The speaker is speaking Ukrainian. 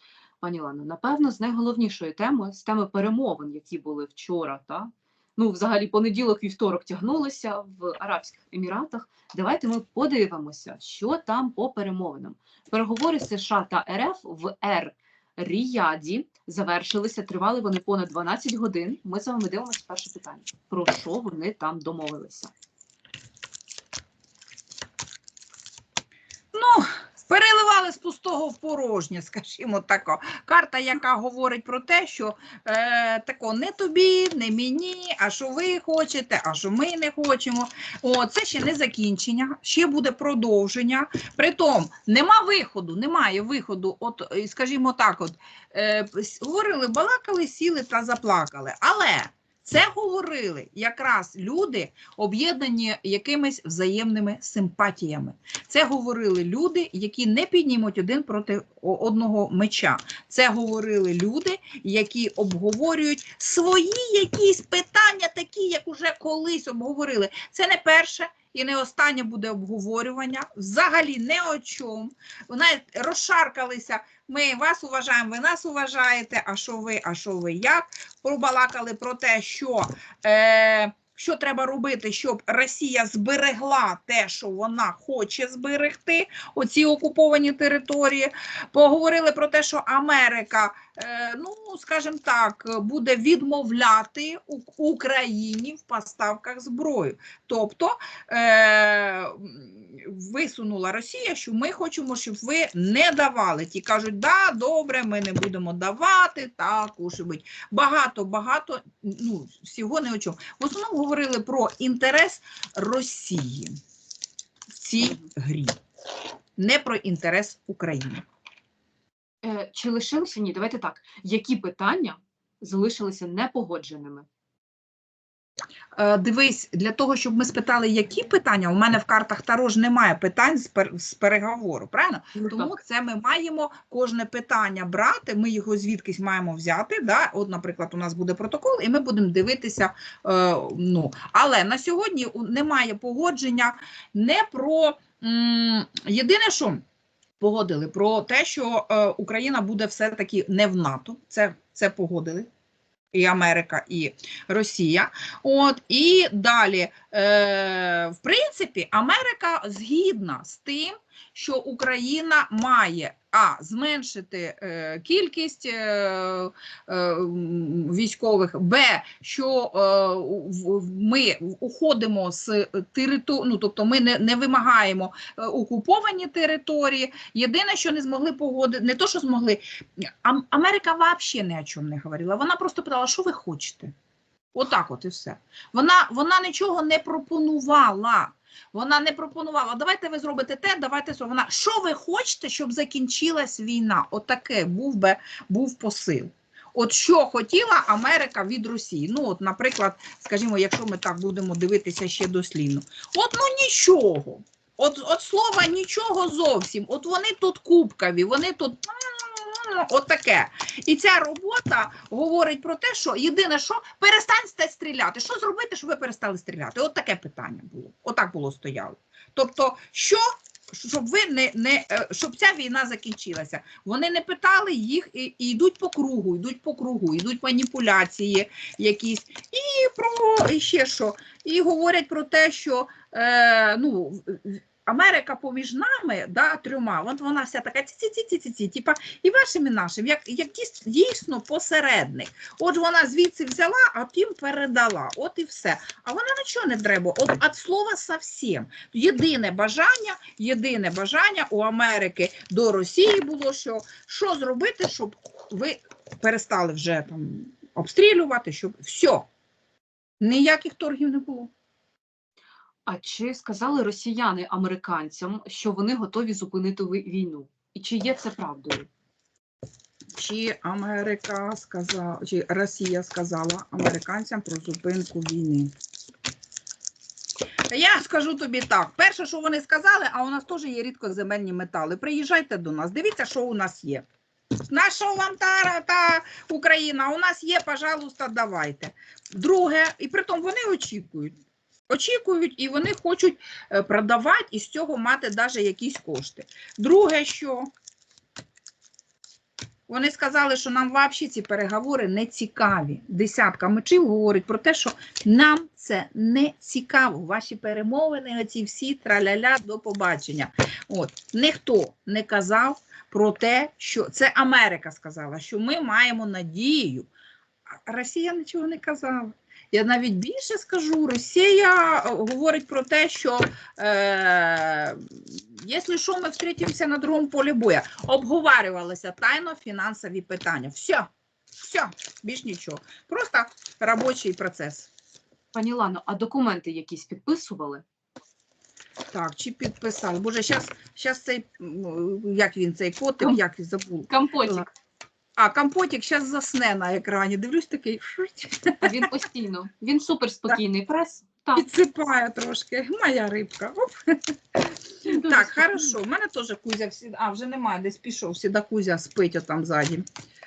Пані Лано, напевно, з найголовнішої теми, з теми перемовин, які були вчора, та ну, взагалі, понеділок, вівторок тягнулися в Арабських Еміратах. Давайте ми подивимося, що там по перемовинам. Переговори США та РФ в Р. Ріяді завершилися, тривали вони понад 12 годин. Ми з вами дивимося перше питання. Про що вони там домовилися? Ну, переливали з пустого в порожнє, скажімо тако. Карта, яка говорить про те, що е, тако не тобі, не мені, а що ви хочете, а що ми не хочемо. О, це ще не закінчення, ще буде продовження. Притом нема виходу, немає виходу. От, скажімо так, от е, говорили, балакали, сіли та заплакали. Але це говорили якраз люди, об'єднані якимись взаємними симпатіями. Це говорили люди, які не піднімуть один проти одного меча. Це говорили люди, які обговорюють свої якісь питання, такі, як уже колись обговорили. Це не перше. І не останнє буде обговорювання, взагалі не о чому. Вони розшаркалися. Ми вас уважаємо, ви нас уважаєте. А що ви, а що ви як? Пробалакали про те, що е, що треба робити, щоб Росія зберегла те, що вона хоче зберегти, оці окуповані території. Поговорили про те, що Америка, е, ну скажімо так, буде відмовляти Україні в поставках зброї. Тобто е, висунула Росія, що ми хочемо, щоб ви не давали. Ті кажуть, да, добре, ми не будемо давати, так, уж бить. Багато, багато, ну, всього не о чому. В основному говорили про інтерес Росії в цій грі, не про інтерес України. Е, чи лишилися ні? Давайте так. Які питання залишилися непогодженими? Е, Дивись, для того, щоб ми спитали, які питання, у мене в картах Таро ж немає питань з, переговору, правильно? Ну, Тому це ми маємо кожне питання брати, ми його звідкись маємо взяти. Да? От, наприклад, у нас буде протокол, і ми будемо дивитися. Е, ну. Але на сьогодні немає погодження не про м, єдине, що погодили про те, що е, Україна буде все-таки не в НАТО. Це, це погодили. І Америка, і Росія. От і далі, е, в принципі, Америка згідна з тим, що Україна має а зменшити е, кількість е, е, військових, б що е, ми уходимо з території, ну тобто ми не, не вимагаємо е, окуповані території. Єдине, що не змогли погодити, не то, що змогли, Ам- Америка взагалі ні о чому не говорила. Вона просто питала, що ви хочете. Отак от і все. Вона, вона нічого не пропонувала. Вона не пропонувала, давайте ви зробите те, давайте це. Вона, що ви хочете, щоб закінчилась війна? Отаке був би був посил. От що хотіла Америка від Росії. Ну, от, наприклад, скажімо, якщо ми так будемо дивитися ще дослідно. От ну нічого. От, от слова нічого зовсім. От вони тут кубкові, вони тут от таке. І ця робота говорить про те, що єдине, що перестаньте стріляти. Що зробити, щоб ви перестали стріляти? От таке питання було. Отак було стояло. Тобто, що? Щоб ви не, не е, щоб ця війна закінчилася. Вони не питали їх і, і йдуть по кругу, йдуть по кругу, йдуть маніпуляції якісь. І про і ще що. І говорять про те, що е, ну, Америка поміж нами, да, трьома, от вона вся така ці-ці-ці-ці-ці, типа і вашим, і нашим, як, як дійсно посередник. От вона звідси взяла, а тим передала. От і все. А вона нічого не треба. От від слова совсем. Єдине бажання, єдине бажання у Америки до Росії було, що, що зробити, щоб ви перестали вже там обстрілювати, щоб все. Ніяких торгів не було. А чи сказали росіяни американцям, що вони готові зупинити війну? І чи є це правдою? Чи Америка сказала, чи Росія сказала американцям про зупинку війни? Я скажу тобі так: перше, що вони сказали, а у нас теж є рідкоземельні метали. Приїжджайте до нас, дивіться, що у нас є. На що вам та, та Україна? У нас є, пожалуйста, давайте. Друге, і притом вони очікують. Очікують, і вони хочуть е, продавати і з цього мати навіть якісь кошти. Друге, що вони сказали, що нам взагалі ці переговори не цікаві. Десятка мечів говорить про те, що нам це не цікаво. Ваші перемовини, оці всі траляля до побачення. От ніхто не казав про те, що це Америка сказала, що ми маємо надію. Росія нічого не казала. Я навіть більше скажу, Росія е, говорить про те, що е, якщо що, ми зустрітимося на другому полі бою. Обговорювалися тайно фінансові питання. Все, все, більш нічого. Просто робочий процес. Пані Лано, а документи якісь підписували? Так, чи підписали? Боже, зараз цей, як він, цей котик, як забув. Компотик. А, компотик зараз засне на екрані. Дивлюсь такий, Він постійно. Він супер спокійний прес. Так, підсипає трошки. Моя рибка. Оп. Так, хорошо. У мене теж Кузя всі. А, вже немає, десь пішов. Всіда Кузя спить отам ззаді.